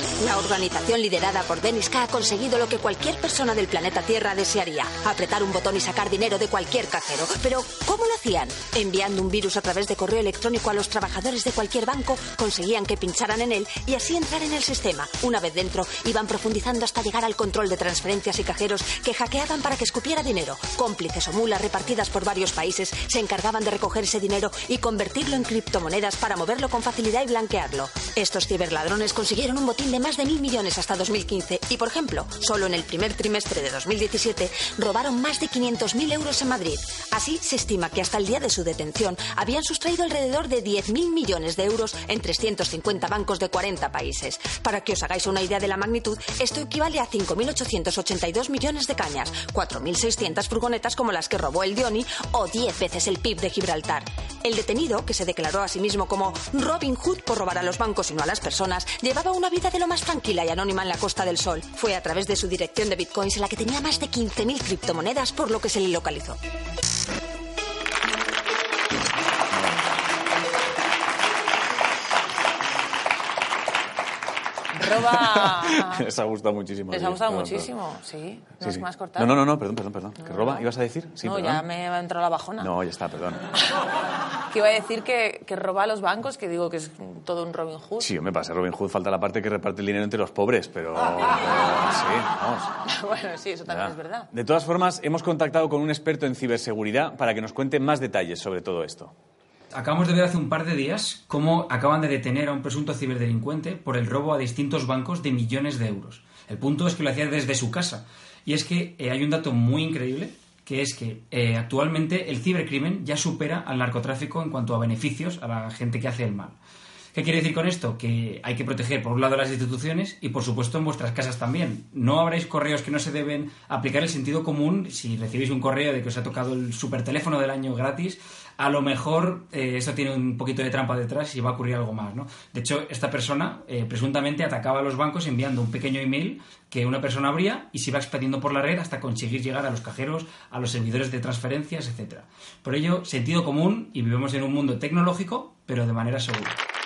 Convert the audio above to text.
La organización liderada por Dennis K ha conseguido lo que cualquier persona del planeta Tierra desearía: apretar un botón y sacar dinero de cualquier cajero. Pero, ¿cómo lo hacían? Enviando un virus a través de correo electrónico a los trabajadores de cualquier banco, conseguían que pincharan en él y así entrar en el sistema. Una vez dentro, iban profundizando hasta llegar al control de transferencias y cajeros que hackeaban para que escupiera dinero. Cómplices o mulas repartidas por varios países se encargaban de recoger ese dinero y convertirlo en criptomonedas para moverlo con facilidad y blanquearlo. Estos ciberladrones consiguieron un botín de más de mil millones hasta 2015 y, por ejemplo, solo en el primer trimestre de 2017 robaron más de 500.000 euros en Madrid. Así se estima que hasta el día de su detención habían sustraído alrededor de 10.000 millones de euros en 350 bancos de 40 países. Para que os hagáis una idea de la magnitud, esto equivale a 5.882 millones de cañas, 4.600 furgonetas como las que robó el Dioni o 10 veces el PIB de Gibraltar. El detenido, que se declaró a sí mismo como Robin Hood por robar a los bancos y no a las personas, llevaba una vida de lo más tranquila y anónima en la Costa del Sol. Fue a través de su dirección de bitcoins la que tenía más de 15.000 criptomonedas por lo que se le localizó. Roba. Les ha gustado muchísimo. Ah. Les sí. ha gustado Perdón, perdón. muchísimo, sí. No Sí, es sí. más cortado. No, no, no, perdón, perdón, perdón. ¿Qué roba? ¿Ibas a decir? Sí, no, perdón. ya me ha entrado la bajona. No, ya está, perdón. Que iba a decir que, que roba a los bancos, que digo que es todo un Robin Hood. Sí, me pasa Robin Hood, falta la parte que reparte el dinero entre los pobres, pero... pero sí, vamos. bueno, sí, eso también Ah. es verdad. De todas formas, hemos contactado con un experto en ciberseguridad para que nos cuente más detalles sobre todo esto. Acabamos de ver hace un par de días cómo acaban de detener a un presunto ciberdelincuente por el robo a distintos bancos de millones de euros. El punto es que lo hacía desde su casa. Y es que eh, hay un dato muy increíble, que es que eh, actualmente el cibercrimen ya supera al narcotráfico en cuanto a beneficios a la gente que hace el mal. ¿Qué quiere decir con esto? Que hay que proteger, por un lado, las instituciones y, por supuesto, en vuestras casas también. No habréis correos que no se deben aplicar el sentido común. Si recibís un correo de que os ha tocado el superteléfono del año gratis, a lo mejor eh, esto tiene un poquito de trampa detrás y va a ocurrir algo más, ¿no? De hecho, esta persona eh, presuntamente atacaba a los bancos enviando un pequeño email que una persona abría y se iba expandiendo por la red hasta conseguir llegar a los cajeros, a los servidores de transferencias, etc. Por ello, sentido común y vivimos en un mundo tecnológico, pero de manera segura.